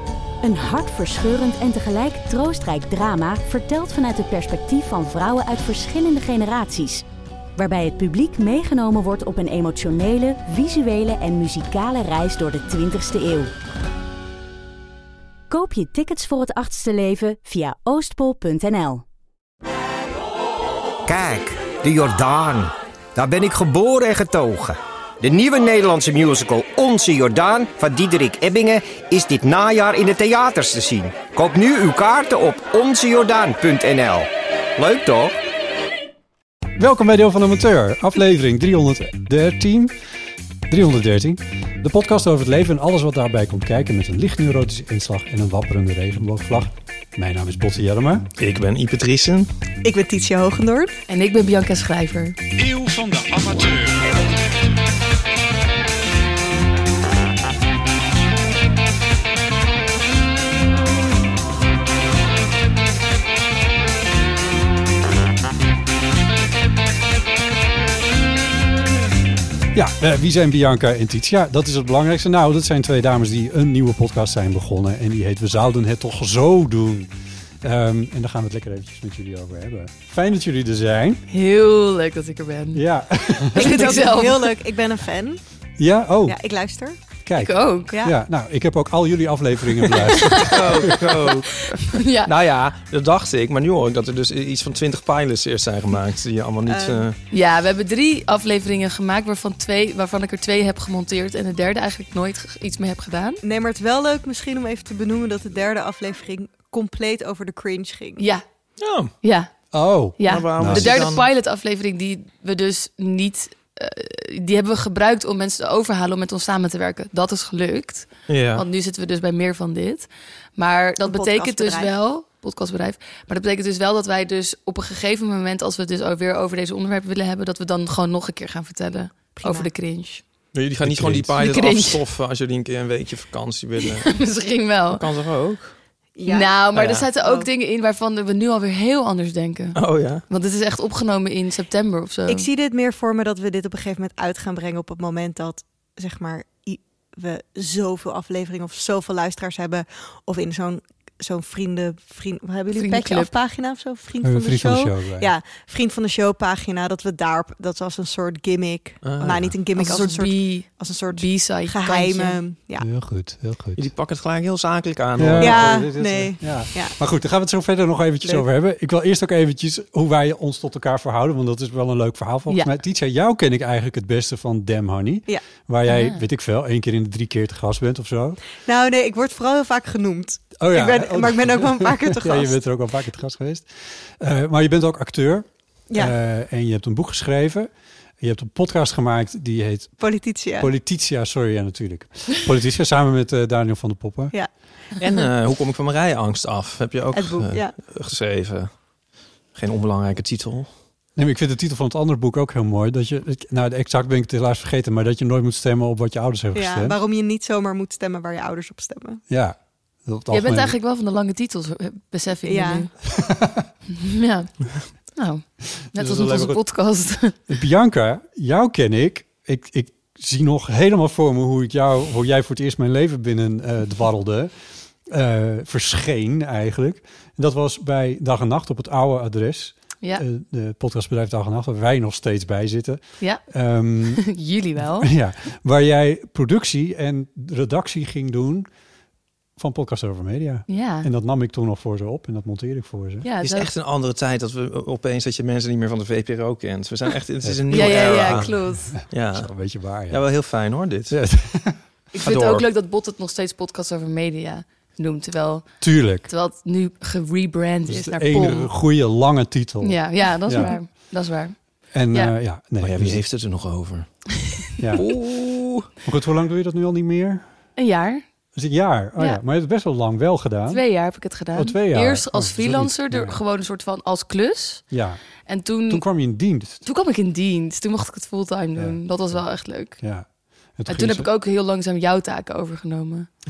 Een hartverscheurend en tegelijk troostrijk drama vertelt vanuit het perspectief van vrouwen uit verschillende generaties. Waarbij het publiek meegenomen wordt op een emotionele, visuele en muzikale reis door de 20ste eeuw. Koop je tickets voor het achtste leven via oostpol.nl. Kijk, de Jordaan. Daar ben ik geboren en getogen. De nieuwe Nederlandse musical Onze Jordaan van Diederik Ebbingen is dit najaar in de theaters te zien. Koop nu uw kaarten op onzejordaan.nl. Leuk toch? Welkom bij Deel van de Amateur, aflevering 313. 313. De podcast over het leven en alles wat daarbij komt kijken met een licht neurotische inslag en een wapperende regenboogvlag. Mijn naam is Botte Jellema. Ik ben Ipe Driessen. Ik ben Titia Hogendorp. En ik ben Bianca Schrijver. Eeuw van de amateur. Ja, eh, wie zijn Bianca en Titia? Dat is het belangrijkste. Nou, dat zijn twee dames die een nieuwe podcast zijn begonnen. En die heet We zouden het toch zo doen. Ehm, en daar gaan we het lekker eventjes met jullie over hebben. Fijn dat jullie er zijn. Heel leuk dat ik er ben. Ja, Ik vind ik het zelf. ook heel leuk. Ik ben een fan. ja oh, Ja, ik luister. kijk. Ik ook. Ja. Ja, nou, ik heb ook al jullie afleveringen beluisterd. Ook, ook. Ja. Nou ja, dat dacht ik. Maar nu hoor ik dat er dus iets van 20 pilots eerst zijn gemaakt. Die je allemaal niet... Eh, eh, ja, we hebben drie afleveringen gemaakt waarvan, twee, waarvan ik er twee heb gemonteerd. En de derde eigenlijk nooit ge- iets mee heb gedaan. Nee, maar het is wel leuk misschien om even te benoemen dat de derde aflevering compleet over de cringe ging. Ja, ja, ja, Oh, ja. maar waarom De is het derde dan- pilotaflevering die we dus niet... eh, die hebben we gebruikt om mensen te overhalen om met ons samen te werken. Dat is gelukt. Ja. Want nu zitten we dus bij meer van dit. Maar dat Een betekent dus podcastbedrijf. wel... Podcastbedrijf. Maar dat betekent dus wel dat wij dus op een gegeven moment... als we het dus weer over deze onderwerpen willen hebben... dat we dan gewoon nog een keer gaan vertellen Prima. over de cringe. Jullie gaan niet gewoon die pilot De cringe. afstoffen als jullie een keer een weekje vakantie willen. Misschien wel. Dat kan toch ook? Ja. Nou, maar Ja. er zaten ook Oh. dingen in waarvan we nu alweer heel anders denken. Oh ja. Want dit is echt opgenomen in september of zo. Ik zie dit meer voor me dat we dit op een gegeven moment uit gaan brengen op het moment dat, zeg maar, i- we zoveel afleveringen of zoveel luisteraars hebben. Of in zo'n zo'n vrienden, vriend, wat hebben jullie een petje Vriendenclub. afpagina of zo? Vriend een van, vriend de van de show. show. eh. erbij. Ja, vriend van de show pagina, dat we daar, dat was een soort gimmick. Ah, nou, ja. niet een gimmick, als een soort B- als een soort B-side. kantje. geheime. Ja, Heel goed, heel goed. Jullie pakken het gelijk heel zakelijk aan. Ja, hoor. Ja, Oh, dit is- nee. Ja. Ja. Maar goed, daar gaan we het zo verder nog eventjes Leuk. over hebben. Ik wil eerst ook eventjes hoe wij ons tot elkaar verhouden, want dat is wel een leuk verhaal volgens Ja. mij. Titia, jou ken ik eigenlijk het beste van Damn Honey. Ja. Waar jij, Ah. weet ik veel, één keer in de drie keer te gast bent of zo. Nou nee, ik word vooral heel vaak genoemd. Oh ja. ik ben, Oh, maar ik ben ook wel een paar keer te ja, gast. je bent er ook al vaak te gast geweest. Eh, maar je bent ook acteur Ja, eh, en je hebt een boek geschreven. Je hebt een podcast gemaakt die heet politici. Polititia, sorry, ja natuurlijk. Polititia, samen met eh, Daniel van der Poppen. Ja, En eh, hoe kom ik van mijn rijangst af? Heb je ook het boek. eh, ja. geschreven. Geen onbelangrijke titel. Nee, maar ik vind de titel van het andere boek ook heel mooi. Dat je, ik- nou, exact ben ik het helaas vergeten, maar dat je nooit moet stemmen op wat je ouders hebben ja, gestemd. waarom je niet zomaar moet stemmen waar je ouders op stemmen. Ja. dat het Jij bent algemeen- eigenlijk wel van de lange titels, eh, besef ik Ja. me nu. ja. Nou, net is wel als met onze even goed. podcast. Bianca, jou ken ik. Ik, ik zie nog helemaal voor me hoe, ik jou, hoe jij voor het eerst mijn leven binnen eh dwarrelde. Eh, verscheen eigenlijk. En dat was bij Dag en Nacht op het oude adres. ja, Eh, de podcastbedrijf Dag en Nacht, waar wij nog steeds bij zitten. ja. Ehm, jullie wel. ja, waar jij productie en redactie ging doen van Podcast Over Media. Ja, En dat nam ik toen nog voor ze op en dat monteerde ik voor ze. ja Het is dat- echt een andere tijd dat we opeens dat je mensen niet meer van de VPRO kent. We zijn echt, het is een nieuwe ja, ja, era. ja, klopt. Dat is Ja. wel een beetje waar, ja. ja, wel heel fijn hoor dit. Ja, Ik Ga vind het door. ook leuk dat Bot het nog steeds podcast over media noemt. Terwijl, tuurlijk. terwijl het nu gerebrand Dat is is Dus de naar enige Pom. goede lange titel. Ja, ja, dat is Ja. waar. Dat is waar. En Ja. ja, ja nee. maar ja, dus- wie heeft het er nog over? ja. Oeh. Maar goed, hoe lang doe je dat nu al niet meer? Een jaar. is een jaar. Oh ja. Ja. Maar je hebt het best wel lang wel gedaan. Twee jaar heb ik het gedaan. Oh, twee jaar. Eerst als Oh, zoiets. freelancer, er Ja. gewoon een soort van als klus. Ja. En toen, Toen toen, kwam je in dienst. kwam ik in dienst. Toen mocht ik het fulltime Ja. doen. Dat was wel echt leuk. Ja. En toen, En ging toen heb ze- ik ook heel langzaam jouw taken overgenomen.